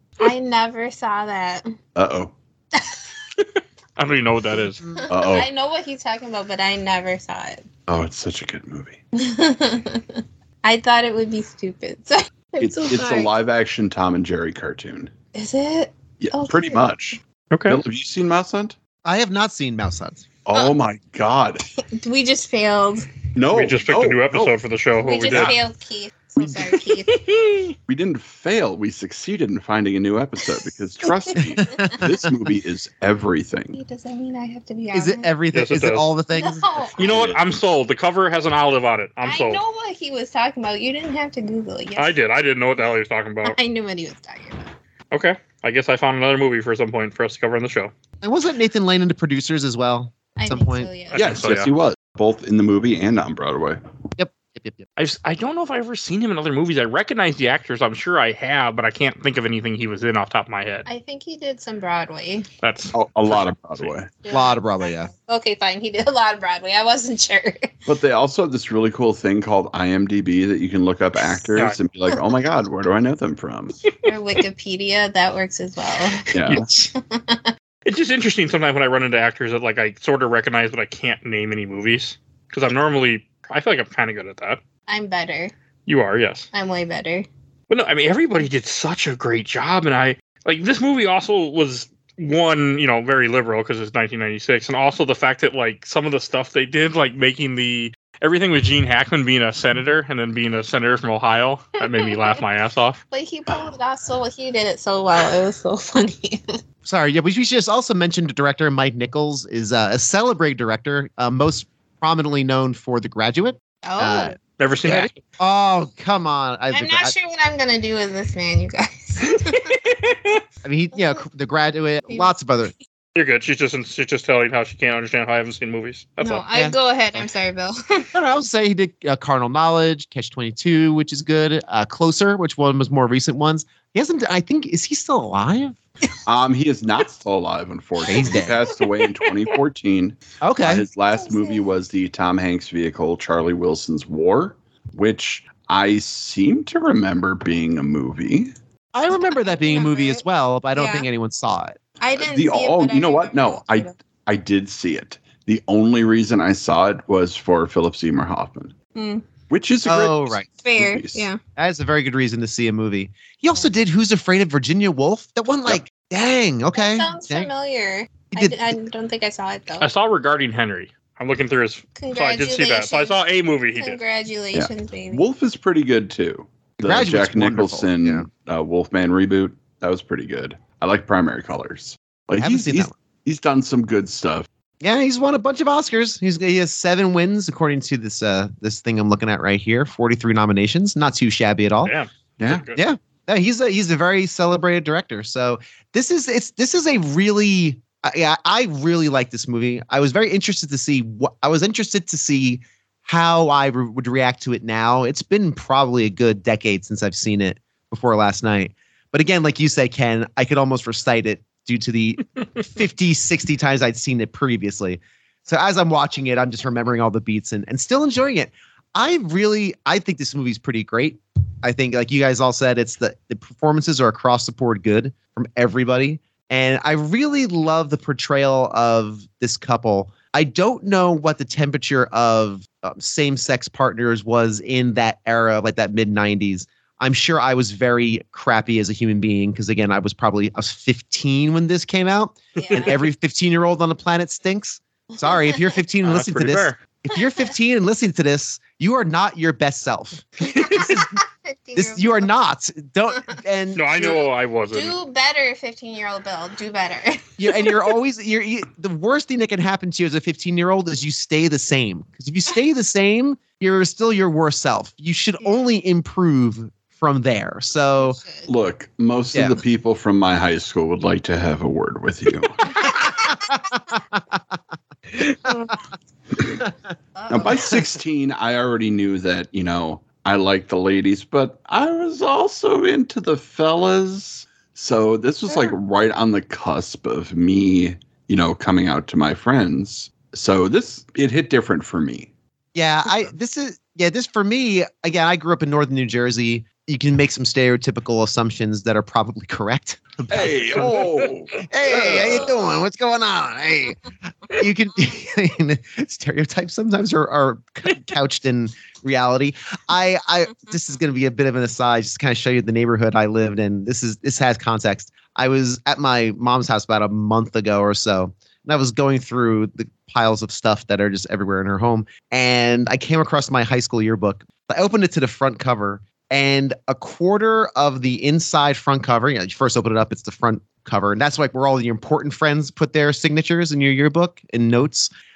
I never saw that. Uh oh. I don't even know what that is. Uh-oh. I know what he's talking about, but I never saw it. Oh, it's such a good movie. I thought it would be stupid. So I'm It's so it's sorry. a live action Tom and Jerry cartoon. Is it? Yeah, Oh, pretty much. Okay. Bill, have you seen Mouse Hunt? I have not seen Mouse Hunt. Oh, oh. my God! We just failed. No, we just picked no, a oh, new no. episode oh. for the show. we What we, just did. failed Keith. So sorry, Keith. We didn't fail. We succeeded in finding a new episode because trust me, this movie is everything. Does that mean I have to be Is it everything? Yes, it Is it all the things? No. You know what? I'm sold. The cover has an olive on it. I'm I sold. know what he was talking about. You didn't have to Google it. Yes. I did. I didn't know what the hell he was talking about. I knew what he was talking about. Okay. I guess I found another movie for some point for us to cover on the show. And wasn't Nathan Lane into producers as well? I Some think point. so, yeah. Yes, so, yes, he was. both in the movie and on Broadway. Yep, yep, yep. I, s- I don't know if I've ever seen him in other movies. I recognize the actors. I'm sure I have, but I can't think of anything he was in off the top of my head. I think he did some Broadway. That's A, a lot of Broadway. A lot of Broadway, yeah. Okay, fine. He did a lot of Broadway. I wasn't sure. But they also have this really cool thing called IMDb that you can look up actors Yeah. and be like, oh my God, where do I know them from? or Wikipedia, that works as well. Yeah. it's, it's just interesting sometimes when I run into actors that like I sort of recognize, but I can't name any movies because I'm normally I feel like I'm kind of good at that. I'm better. You are, yes. I'm way better. But no, I mean everybody did such a great job, and I like this movie also was one, you know, very liberal because it's 1996, and also the fact that like some of the stuff they did, like making the everything with Gene Hackman being a senator and then being a senator from Ohio, that made me laugh my ass off. But he pulled it off so he did it so well. It was so funny. Sorry, yeah, we should just also mention the director Mike Nichols is uh, a celebrate director, uh, most prominently known for The Graduate. oh. Uh, Never seen Yeah. it. Oh, come on! I, I'm not sure what I'm gonna do with this man, you guys. I mean, he, yeah, The Graduate, lots of other. You're good. She's just she's just telling how she can't understand how I haven't seen movies. That's no, all. I Yeah. go ahead. I'm sorry, Bill. I don't know, I'll say he did uh, Carnal Knowledge, Catch Twenty Two, which is good. Uh, Closer, which one was more recent ones. He hasn't. I think is he still alive? Um, he is not still alive, unfortunately. He's He passed away in 2014. Uh, Okay. his last movie was the Tom Hanks vehicle, Charlie Wilson's War, which I seem to remember being a movie. I remember that being a movie as well, but I don't Yeah. think anyone saw it. I didn't The- see it. oh, you know what? No. I I did see it. The only reason I saw it was for Philip Seymour Hoffman, Hmm. Which is a great Oh, right. fair. movies. Yeah. That is a very good reason to see a movie. He also did Who's Afraid of Virginia Woolf? That one, like, dang, okay. That sounds dang. familiar. I, did- d- I don't think I saw it though. I saw regarding Henry. I'm looking through his. So I did see that. So I saw a movie he did. Congratulations, baby. Wolf is pretty good too. The Graduate's Jack wonderful, Nicholson uh, Wolfman reboot that was pretty good. I like Primary Colors. Like I haven't he's seen he's, that one. he's done some good stuff. Yeah, he's won a bunch of Oscars. He's he has seven wins according to this uh this thing I'm looking at right here. Forty three nominations, not too shabby at all. Damn. Yeah. Good. Yeah. Yeah, he's a he's a very celebrated director. So this is it's this is a really I- yeah I really like this movie. I was very interested to see what I was interested to see how I re- would react to it now. It's been probably a good decade since I've seen it before last night. But again, like you said, Ken, I could almost recite it due to the 50, 60 times I'd seen it previously. So as I'm watching it, I'm just remembering all the beats and, and still enjoying it. I really I think this movie's pretty great. I think, like you guys all said, it's the the performances are across the board good from everybody, and I really love the portrayal of this couple. I don't know what the temperature of um, same sex partners was in that era, like that mid '90s. I'm sure I was very crappy as a human being because again, I was probably I was 15 when this came out, and every 15 year old on the planet stinks. Sorry, if you're 15 and That's listening to this, fair. if you're 15 and listening to this, you are not your best self. This you are not. Don't and No, I know I wasn't. Do better, 15 year old Bill. Do better. you and you're always you're you, the worst thing that can happen to you as a 15 year old is you stay the same because if you stay the same you're still your worst self you should only improve from there so Look, most Yeah. of the people from my high school would like to have a word with you. now, by 16, I already knew that, you know, I liked the ladies, but I was also into the fellas. So this was like right on the cusp of me, you know, coming out to my friends. So this, it hit different for me. yeah i this is yeah this for me again i grew up in northern new jersey you can make some stereotypical assumptions that are probably correct Hey, oh, hey, how you doing? What's going on? Hey, you can stereotypes sometimes are, are couched in reality. I, I, mm-hmm. this is going to be a bit of an aside, just to kind of show you the neighborhood I lived in. This is this has context. I was at my mom's house about a month ago or so, and I was going through the piles of stuff that are just everywhere in her home, and I came across my high school yearbook. I opened it to the front cover, and a quarter of the inside front cover. You know, you first open it up, it's the front cover, and that's like where all your important friends put their signatures in your yearbook and notes.